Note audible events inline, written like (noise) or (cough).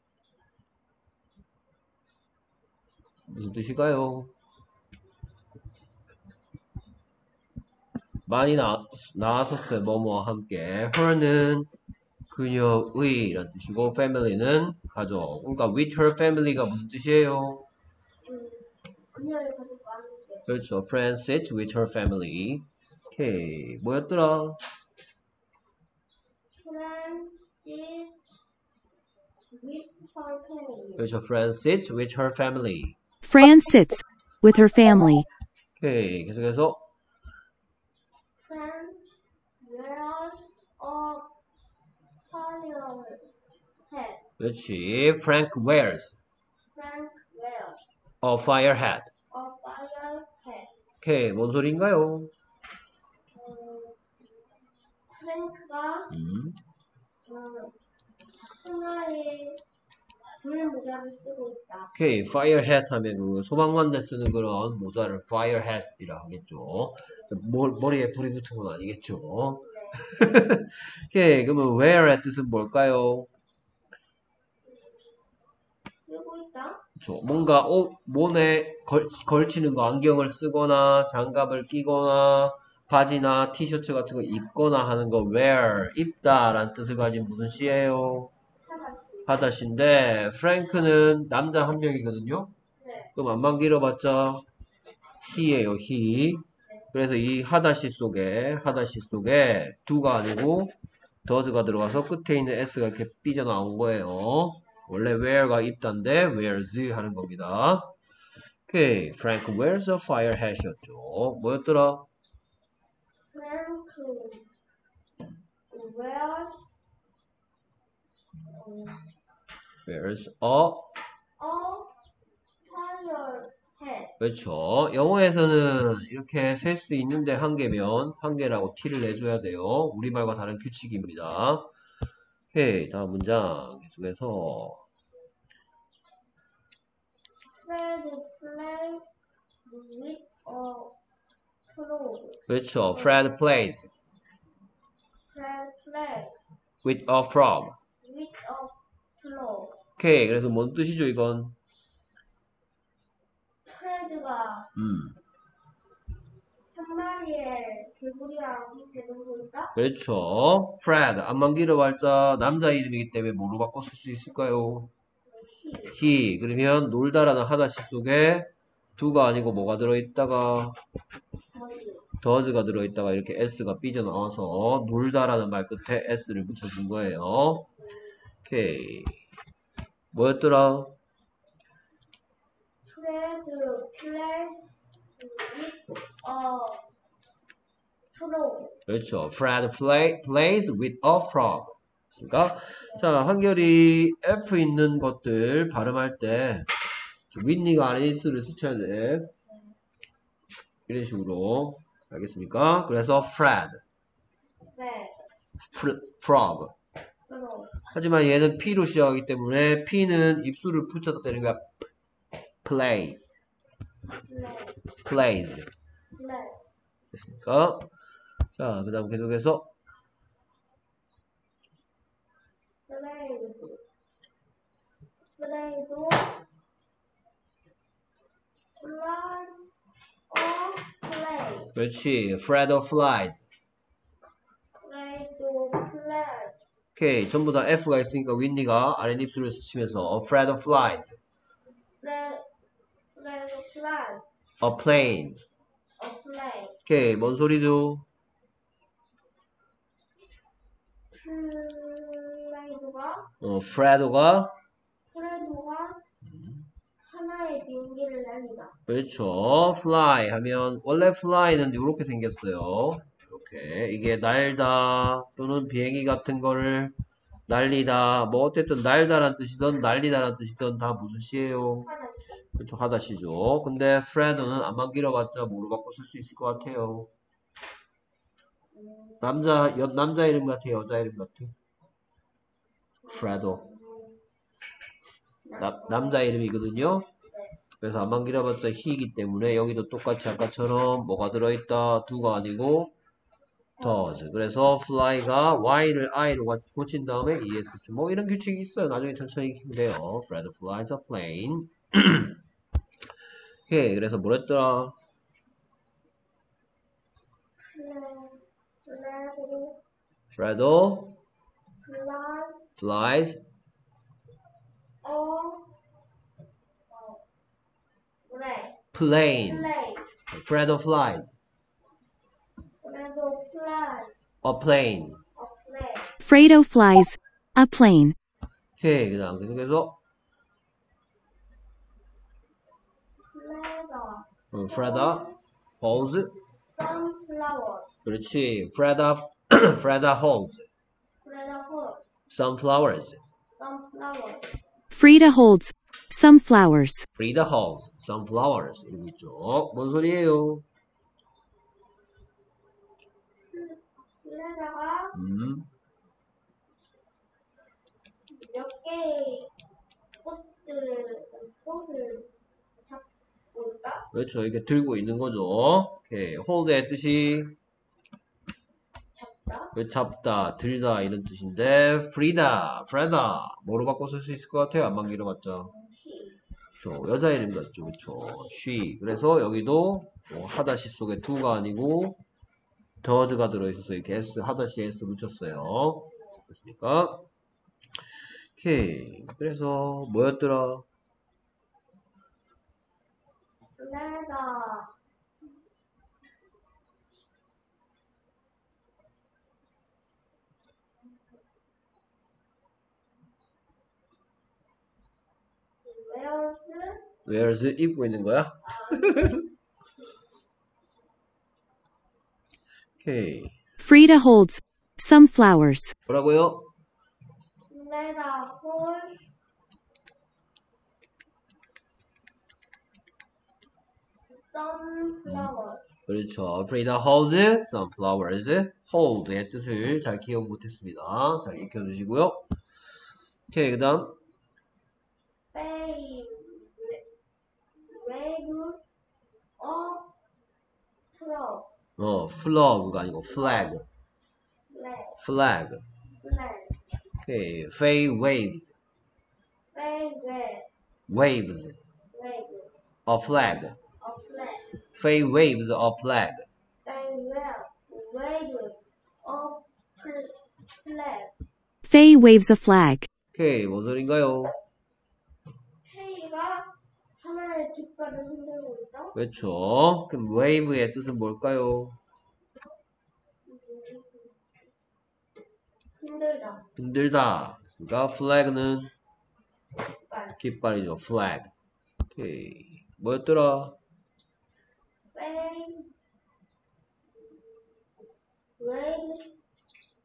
무슨 뜻일까요? 많이 나, 나왔었어요. 뭐뭐와 함께. her는 그녀의 이란 뜻이고 family는 가족. 그러니까 with her family가 무슨 뜻이에요? 그렇죠. friends sits with her family. 오케이. 뭐였더라? Fran sits with her family. sits with her family. Fran sits with her family. 오케이. 계속해서 wears a hat. 그렇지. Frank wears. A fire hat. a fire hat 오케이. 뭔 소리인가요? 음, 프랭크가 음. 음, 하나의 불 모자를 쓰고 있다. 오케이, fire hat 하면 그 소방관들 쓰는 그런 모자를 fire hat이라 하겠죠. 머, 머리에 불이 붙은 건 아니겠죠. (laughs) 오케이, 그러면 wear의 뜻은 뭘까요? 쓰고 있다. 그렇죠. 뭔가 옷, 몸에 걸, 걸치는 거 안경을 쓰거나 장갑을 끼거나 바지나 티셔츠 같은 거 입거나 하는 거 wear, 입다라는 뜻을 가진 무슨 시예요? 하다시. 하다시인데 프랭크는 남자 한 명이거든요. 네. 그럼 안만 길어봤자 he예요, he. 그래서 이 하다시 속에 하다시 속에 두가 아니고 does가 들어가서 끝에 있는 s가 이렇게 삐져나온 거예요. 원래 wear가 입다인데 wears 하는 겁니다. 오케이, Frank wears a fire hat이었죠. 뭐였더라? Frank wears Where's a 어 fire head. 그렇죠. 영어에서는 이렇게 셀 수 있는데 한 개면 한 개라고 티를 내줘야 돼요. 우리말과 다른 규칙입니다. 오케이, 다음 문장 계속해서 Fred plays with a cloud. 그렇죠. Fred plays Fred plays with a frog. with a cloud. 오케이, 그래서 뭔 뜻이죠, 이건? 프레드가 음, 개구리랑? 그렇죠. Fred, 안만 길어봤자 남자 이름이기 때문에 뭐로 바꿔 쓸 수 있을까요? 히. he. 그러면 놀다라는 하다시 속에 do가 아니고 뭐가 들어있다가 does가 들어있다가 이렇게 s가 삐져나와서 놀다라는 말 끝에 s를 붙여준 거예요. 오케이. 뭐였더라? 프레드 plays a cloud. 그렇죠. Fred play, plays with a frog. 그러니까 자 한결이 F 있는 것들 발음할 때 윈니가 아닌 입술을 스쳐야 돼. 이런 식으로 알겠습니까? 그래서 Fred, Fred, fr- frog. 하지만 얘는 P로 시작하기 때문에 P는 입술을 붙여서 때리는 거야. Play, plays. play. 됐습니까? 자, 그 다음 계속해서 플레이도 플라이 어 플레이 그렇지. Fred of flies. 플레이도 플레이 오케이. 전부 다 F가 있으니까 윈니가 아랫입술을 스치면서 Fred flies. 플 플레이도 플라이 A plane. 어 플레이 오케이. 뭔 소리도? 플레이도가 어, Fred가 플레이도가 하나의 비행기를 날리다 그렇죠. fly 하면 원래 fly는 이렇게 생겼어요. 이렇게 이게 날다 또는 비행기 같은 거를 날리다 뭐 어쨌든 날다란 뜻이든 날리다란 뜻이든 다 무슨 시예요? 하나씩 그렇죠. 하다시죠. 근데 Fred는 안만 길어봤자 뭐로 바꿔 쓸 수 있을 것 같아요. 남자 여, 남자 이름 같아 여자 이름 같아? Fredo. 나- 남자 이름이거든요. 그래서 안만 길어봤자 he이기 때문에 여기도 똑같이 아까처럼 뭐가 들어있다 do가 아니고 does. 그래서 fly가 y를 i로 가- 고친 다음에 es 뭐 이런 규칙이 있어요. 나중에 천천히 익히면 돼요. Fred flies a plane. (clears throat) 오케이 그래서 뭐랬더라? 플레이도 Fredo 플러스 flies 어 어, 플레이 plane. 플레이 Fredo flies 플레이도 플러스 a plane. 어 플레이 Fredo flies a plane. 오케이 그 다음 계속해서 Freda Halls. Sunflowers. 그렇지. Freda (clears throat) Freda holds some flowers. Frida holds some flowers. Frida holds some flowers. 이거죠. 뭔 소리예요? 음. 몇 개의 꽃들을 꽃을 그렇죠. 이렇게 들고 있는 거죠. 오케이. hold의 뜻이 잡다 그 잡다, 들다 이런 뜻인데 Frida, Freda 뭐로 바꿔 쓸 수 있을 것 같아요? 안만 길어봤자. 히 그렇죠. 여자 이름 같죠. 그렇죠. she. 그래서 여기도 뭐 하다시 속에 to가 아니고 does가 들어있어서 이렇게 s 하다시 s 붙였어요. 됐습니까? 오케이. 그래서 뭐였더라? leather. 웨어스 입고 있는 거야? (laughs) okay. Frida holds some flowers. 뭐라고요? Frida holds some flowers. 그렇죠. Frida holds some flowers. hold의 뜻을 잘 기억 못했습니다. 잘 익혀두시고요. 오케이, 그 다음. Wave waves of frog. 어, flag가 아니고 flag. Flag. flag. 오케이, Faye waves. Wave wave waves waves a flag. Faye waves a flag. Wave waves of flag. Faye waves a flag. 오케이, 뭔 소린가요? 페이가 하나의 깃발을 흔들고 있다. 그렇죠. 그럼 wave의 뜻은 뭘까요? 흔들다. 흔들다. 그러니까 flag는 깃발. 깃발이죠. flag. 오케이. 뭐였더라? waves